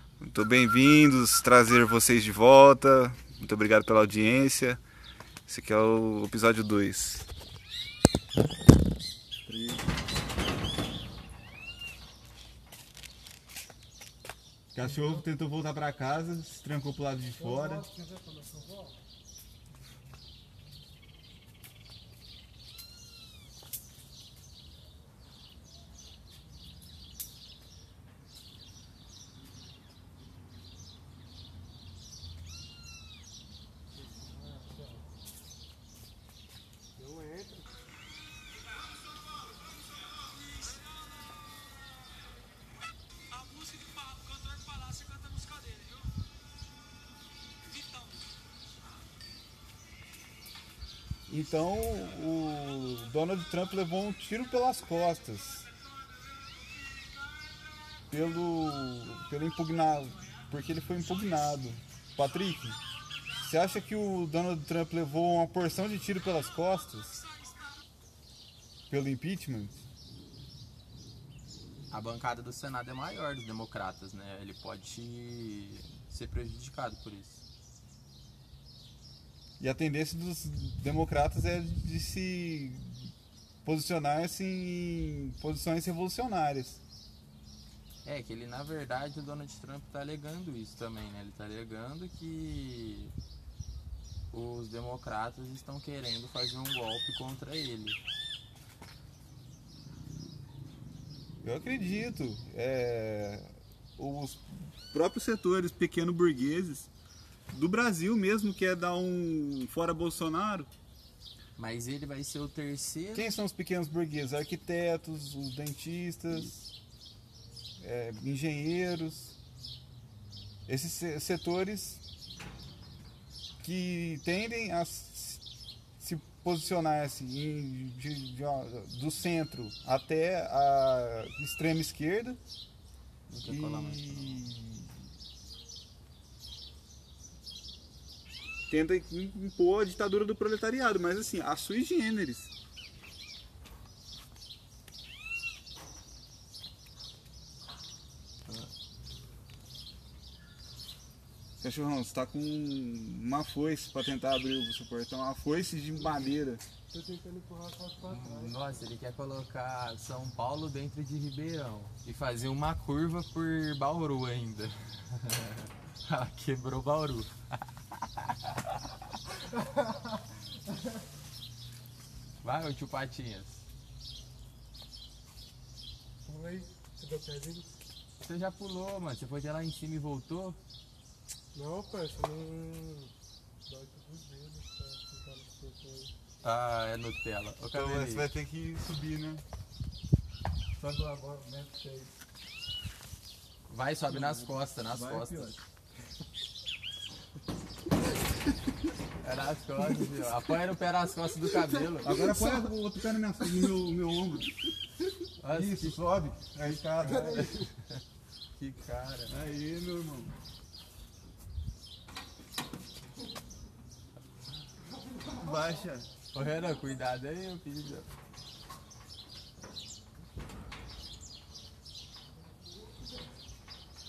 Muito bem-vindos, trazer vocês de volta. Muito obrigado pela audiência. Esse aqui é o episódio 2. Cachorro tentou voltar pra casa, se trancou pro lado de fora. Então o Donald Trump levou um tiro pelas costas. Pelo. pelo impugnado. Porque ele foi impugnado. Patrick, você acha que o Donald Trump levou uma porção de tiro pelas costas? Pelo impeachment? A bancada do Senado é maior dos democratas, né? Ele pode ser prejudicado por isso. E a tendência dos democratas é de se posicionar-se em posições revolucionárias. É que ele, na verdade, o Donald Trump tá alegando isso também, né? Ele tá alegando que os democratas estão querendo fazer um golpe contra ele. Eu acredito. É, os próprios setores pequeno-burgueses do Brasil mesmo quer dar um fora Bolsonaro. Mas ele vai ser o terceiro. Quem são os pequenos burgueses? Arquitetos, os dentistas, é, engenheiros. Esses se- setores que tendem a se posicionar assim, em- de- de- ó, do centro até a extrema esquerda e tenta im- impor a ditadura do proletariado, mas assim, a sui generis. Cachorrão, você tá com uma foice pra tentar abrir o seu portão, uma foice de madeira. Tô tentando empurrar só pra trás. Nossa, ele quer colocar São Paulo dentro de Ribeirão e fazer uma curva por Bauru ainda. Ela quebrou Bauru. Vai, ô tio Patinhas. Aí. Você tá perdendo? Você já pulou, mano. Você foi até lá em cima e voltou. Não, parça, não. Dói todos os dedos pra ficar no portão. Ah, é Nutella. Ô, Então você vai ter que subir, né? Sobe lá agora, né? Que é isso. Vai, sobe nas costas, nas Vai, costas. fiote. É nas costas, viu? Apanha no pé nas costas do cabelo. Agora põe o outro pé no meu, no meu, ombro. Nossa, Isso, sobe. Aí, cara. que cara. Aí, meu irmão. Baixa. Ô, Renan, cuidado aí, meu filho.